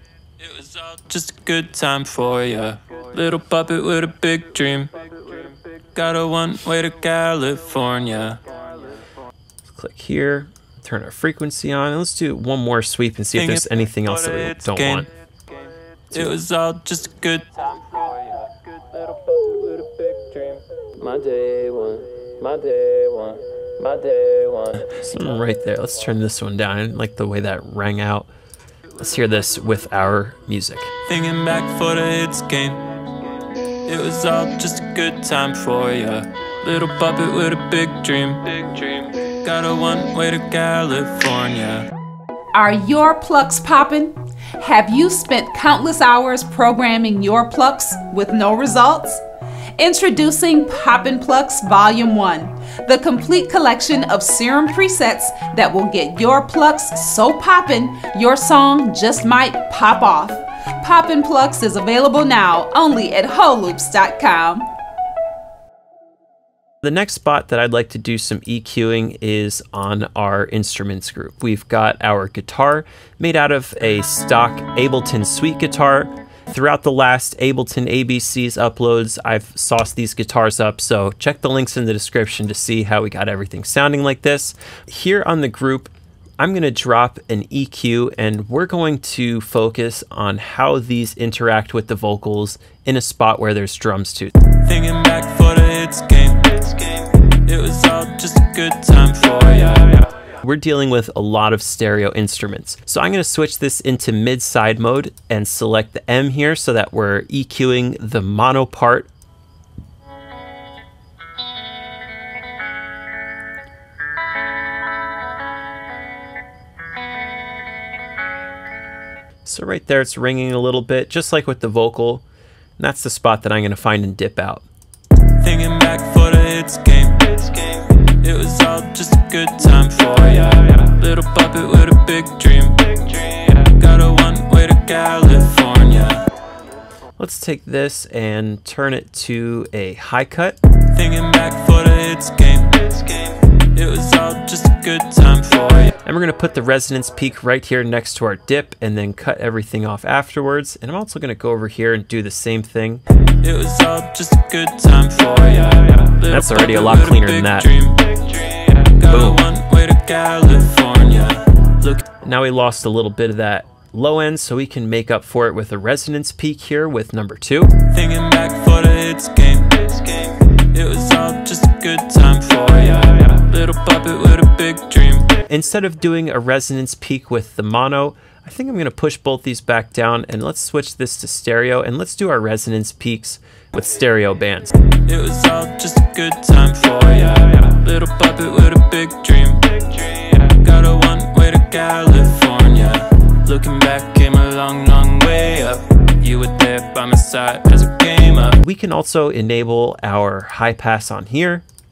Was all just a good time for ya. Little puppet with a big dream. Got a one way to California. click here, turn our frequency on, and let's do one more sweep and see if there's anything else that we don't game. want. It was all just a good time for ya. Little puppet with a big dream. My day one, my day one, my day one. Something right there. Let's turn this one down. I didn't like the way that rang out. Let's hear this with our music. Thinking back for the hits game. It was all just a good time for ya. Little puppet with a big dream. Big dream. Got a one way to California. Are your plucks popping? Have you spent countless hours programming your plucks with no results? Introducing Poppin' Plucks Volume 1, the complete collection of serum presets that will get your plucks so poppin' your song just might pop off. Poppin' Plucks is available now only at wholeloops.com. The next spot that I'd like to do some EQing is on our instruments group. We've got our guitar made out of a stock Ableton Suite guitar. Throughout the last Ableton ABCs uploads, I've sauced these guitars up, so check the links in the description to see how we got everything sounding like this. Here on the group, I'm going to drop an EQ and we're going to focus on how these interact with the vocals in a spot where there's drums too. Thinking back for the hits game. It was all just a good time for ya. We're dealing with a lot of stereo instruments. So I'm going to switch this into mid-side mode and select the M here so that we're EQing the mono part. So right there, it's ringing a little bit, just like with the vocal. And that's the spot that I'm going to find and dip out. Thinking back for the hits game. It was just a good time for ya. Little puppet with a big dream. Got a one way to California. Let's take this and turn it to a high cut. Thinking back for the hits game. It was all just a good time for ya. And we're going to put the resonance peak right here next to our dip and then cut everything off afterwards. And I'm also going to go over here and do the same thing. It was all just a good time for ya. That's already a lot cleaner than that. Boom. way to California. Look, now we lost a little bit of that low end, so we can make up for it with a resonance peak here with number two. Thinking back for the hits game. It was all just a good time for ya. Little puppet with a big dream. Instead of doing a resonance peak with the mono, I think I'm going to push both these back down and let's switch this to stereo and let's do our resonance peaks with stereo bands. It was all just a good time for ya. Little side as up. We can also enable our high pass on here.